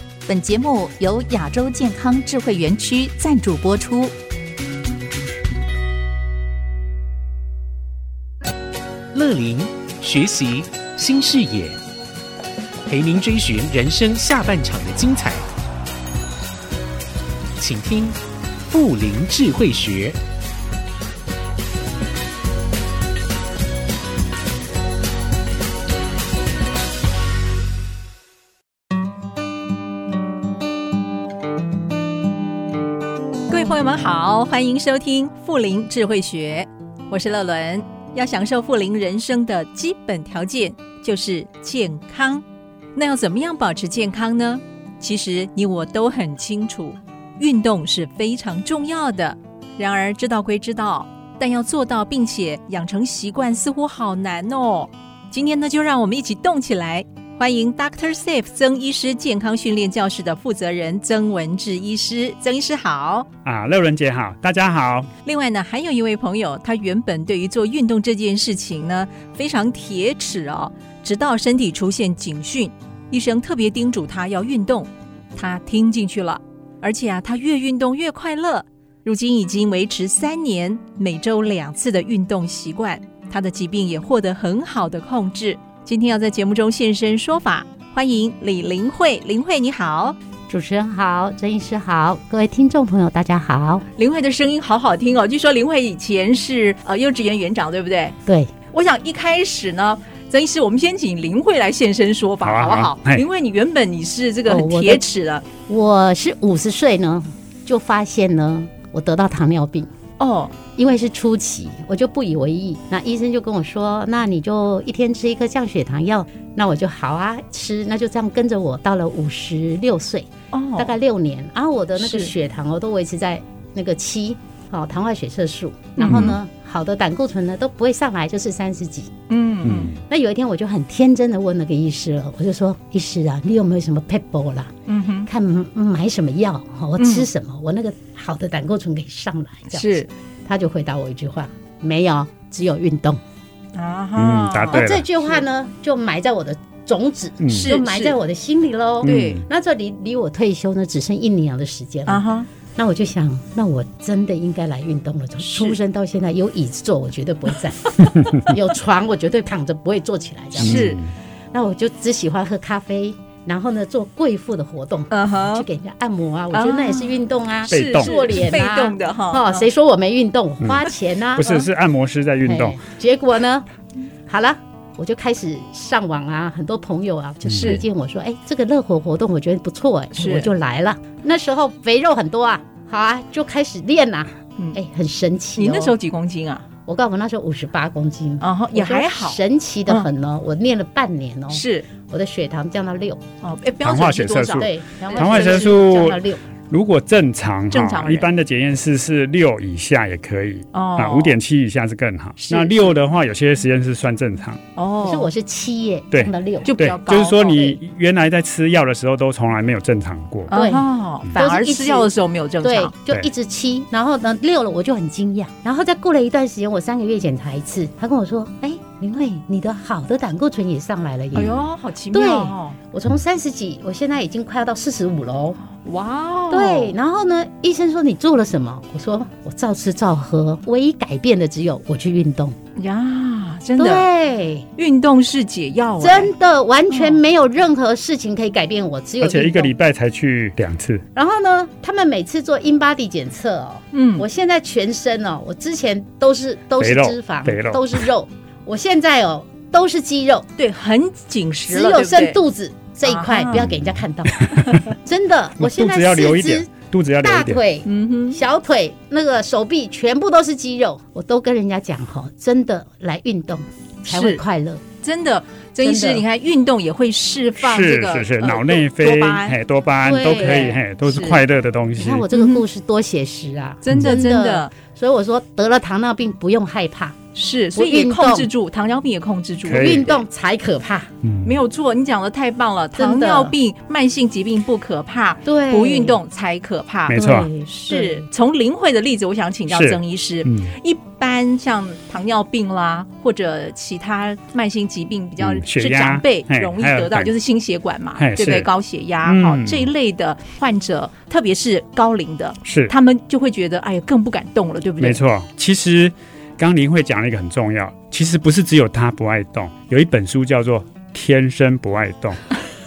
本节目由亚洲健康智慧园区赞助播出。乐龄学习新视野，陪您追寻人生下半场的精彩。请听《富林智慧学》。各位朋友们好，欢迎收听富林智慧学，我是乐伦。要享受富林人生的基本条件就是健康，那要怎么样保持健康呢？其实你我都很清楚，运动是非常重要的。然而知道归知道，但要做到并且养成习惯似乎好难哦。今天呢，就让我们一起动起来。欢迎 Doctor Safe 曾医师健康训练教室的负责人曾文志医师，曾医师好。啊，乐伦姐好，大家好。另外呢，还有一位朋友，他原本对于做运动这件事情呢非常铁齿哦，直到身体出现警讯，医生特别叮嘱他要运动，他听进去了，而且啊，他越运动越快乐。如今已经维持三年，每周两次的运动习惯，他的疾病也获得很好的控制。今天要在节目中现身说法，欢迎李玲慧，玲慧你好。主持人好，曾医师好，各位听众朋友大家好。林慧的声音好好听哦。据说林慧以前是呃幼稚园园长，对不对？对，我想一开始呢，曾医师，我们先请林慧来现身说法，好啊不好好啊？嘿林慧，你原本你是这个哦很我的铁齿的我是五十岁呢，就发现呢我得到糖尿病，哦，因为是初期，我就不以为意。那医生就跟我说，那你就一天吃一颗降血糖药，那我就好啊吃，那就这样跟着我到了五十六岁，哦，大概六年，然后我的那个是血糖哦都维持在那个七。好、糖化血色素，嗯然后呢，好的胆固醇呢都不会上来，就是三十几。嗯那有一天我就很天真的问那个医师了，我就说：“医师啊，你有没有什么 p e b l 啦？嗯哼，看买什么药，哦我吃什么，我那个好的胆固醇给上来。”这样子是他就回答我一句话：“没有，只有运动。啊哈，嗯答”那对了这句话呢，就埋在我的种子，嗯是就埋在我的心里喽。对嗯那这离离我退休呢，只剩一年的时间了。啊哈，那我就想，那我真的应该来运动了。从是出生到现在，有椅子坐，我绝对不会 站；有床，我绝对躺着不会坐起来。这样子是那我就只喜欢喝咖啡，然后呢做贵妇的活动，嗯去哼，给人家按摩啊，我觉得那也是运动啊。被动是做脸啊被动的哈，哦，谁说我没运动？我花钱呐、啊嗯 不是，是按摩师在运动哎。结果呢？好了，我就开始上网啊，很多朋友啊嗯就是推荐我说，哎，这个乐活活动我觉得不错，哎是，我就来了。那时候肥肉很多啊，好啊，就开始练呐、嗯哎，很神奇、哦。你那时候，几公斤啊？我告诉我那时候五十八公斤，啊哈，也还好，嗯神奇的很呢、我练了半年哦，是我的血糖降到六。哦，哎，标糖化准是血多色少素？对，糖化血血素降到六，如果正常正常哈，人一般的检验室是六以下也可以。啊，哦，五点七以下是更好。是那六的话，有些实验室算正常。哦，可是我是七耶，对降到六，就比对较，高，就是说你原来在吃药的时候都从来没有正常过。哦对哦反而都是一吃直药的时候没有正对常，，就一直七，然后呢六了我就很惊讶，然后再过了一段时间，我三个月检查一次，他跟我说，哎，林慧，你的好的胆固醇也上来了哎耶，呦，好奇对妙哦，我从三十几，我现在已经快要到四十五了哦，哇哦，对，然后呢，医生说你做了什么？我说我照吃照喝，唯一改变的只有我去运动，呀，真的，对，运动是解哦药，哎真的完全没有任何事情可以改变我，只有而且一运个动礼拜才去两次，然后呢，他们每次做 in body 检测哦，嗯，我现在全身哦，我之前都是都是肥肉脂肪肥肉，都是肉，我现在哦都是肌肉，对，很紧实只了，有对剩不对肚子这一块啊不要给人家 看到，真的，我现肚在子要留四一点肢、，肚子要留大一点。腿、嗯哼，小腿、那个手臂全部都是肌肉，我都跟人家讲哦，真的来运动才会是快乐，真的，曾医师，真的你看运动也会释放这是个是是，呃脑内多多啡巴胺，嘿多巴胺对都可以嘿，都是嗯是快乐的东你西看。我这个故事多写实啊，真的真真的的，所以我说得了糖尿病不用害怕，是，所以也控制住糖尿病也控制住，可以运动才可怕。嗯没有错，你讲的太棒了。真的糖尿病、慢性疾病不可怕，对，不运动才可怕。没错对，是从林慧的例子，我想请教是曾医师。嗯，一般像糖尿病啦，或者其他慢性疾病比较嗯血是压长辈嘿容易还有得到，胆就是心血管嘛，嘿对不对？是高血压嗯哈、这一类的患者，特别是高龄的，是他们就会觉得哎呀更不敢动了，对不对？没，错。其实刚刚林慧讲了一个很重要，其实不是只有他不爱动，有一本书叫做《天生不爱 动》，